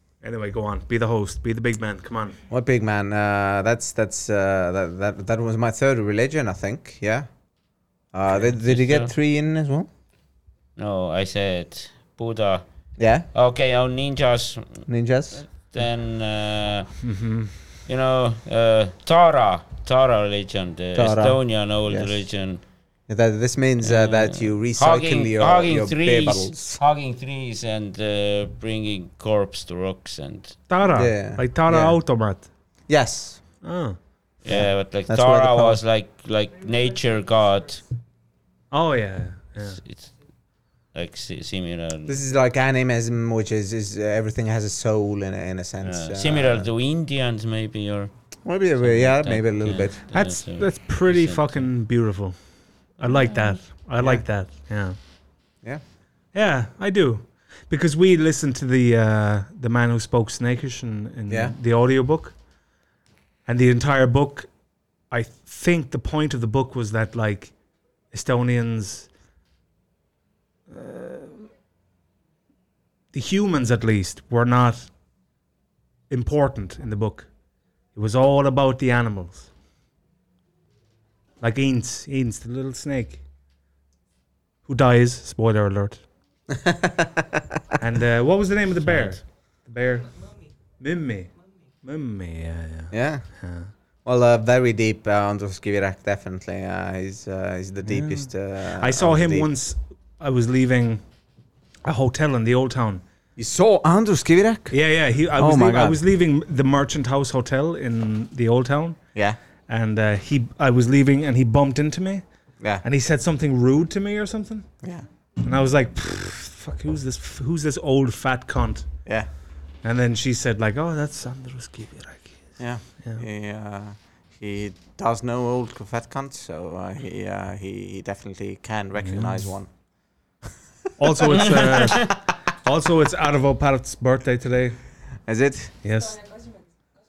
Anyway, go on. Be the host. Be the big man. Come on. What big man? Uh, that's that's uh, that, that that was my third religion, I think. Yeah. Uh, did, did you get so- three in as well? No, I said Buddha. Yeah, Okay, oh ninjas. ninjas. Then uh, Mm-hmm. you know uh, Tara, Tara religion, the Tara. Estonian old Yes. religion. That this means uh, that you recycle Hugging, your hugging your beer trees, bottles. hugging trees, and uh, bringing corpse to rocks and Tara. Yeah. Like Tara Yeah. Automat. Yes. Oh. yeah, but like That's where the Tara power- was like like nature god. Oh, yeah. yeah. It's like si- similar, This is like animism, which is is uh, everything has a soul in a, in a uh, sense. Uh, similar to Indians maybe or maybe a bit, yeah, like that, maybe a little yeah. bit. That's Yeah, so- that's pretty Decent. fucking beautiful. I like that. I like that. Yeah. Yeah. Yeah, I do. Because we listened to the uh, the man who spoke snakish in, in Yeah. the audiobook. And the entire book I think the point of the book was that like Estonians uh, the humans at least were not important in the book. It was all about the animals. Like Eanes, Eanes, the little snake, who dies. Spoiler alert. and uh, what was the name of the bear? The bear. Mimmi. Mimmi. Yeah, yeah. Yeah. Yeah. Well, uh, very deep. Uh, Andros Kivirak definitely. Uh, he's uh, he's the deepest. Uh, I saw of the him deep. once. I was leaving a hotel in the old town. You saw Andros Kivirak? Yeah, yeah. He. I Oh was. my leav- I God. was leaving the Merchant House Hotel in the old town, Yeah. and uh, he. I was leaving, and he bumped into me, Yeah. and he said something rude to me or something, Yeah. and I was like, "Pfft, "Fuck, who's this? Who's this old fat cunt?" Yeah. And then she said, "Like, oh, that's Andrus Kivirak." Yeah. Yeah. He uh, he does know old fat cunts, so uh, he, uh, he he definitely can recognize one. Also, it's. Uh, also, it's Arvo Pärt's birthday today. Is it? Yes,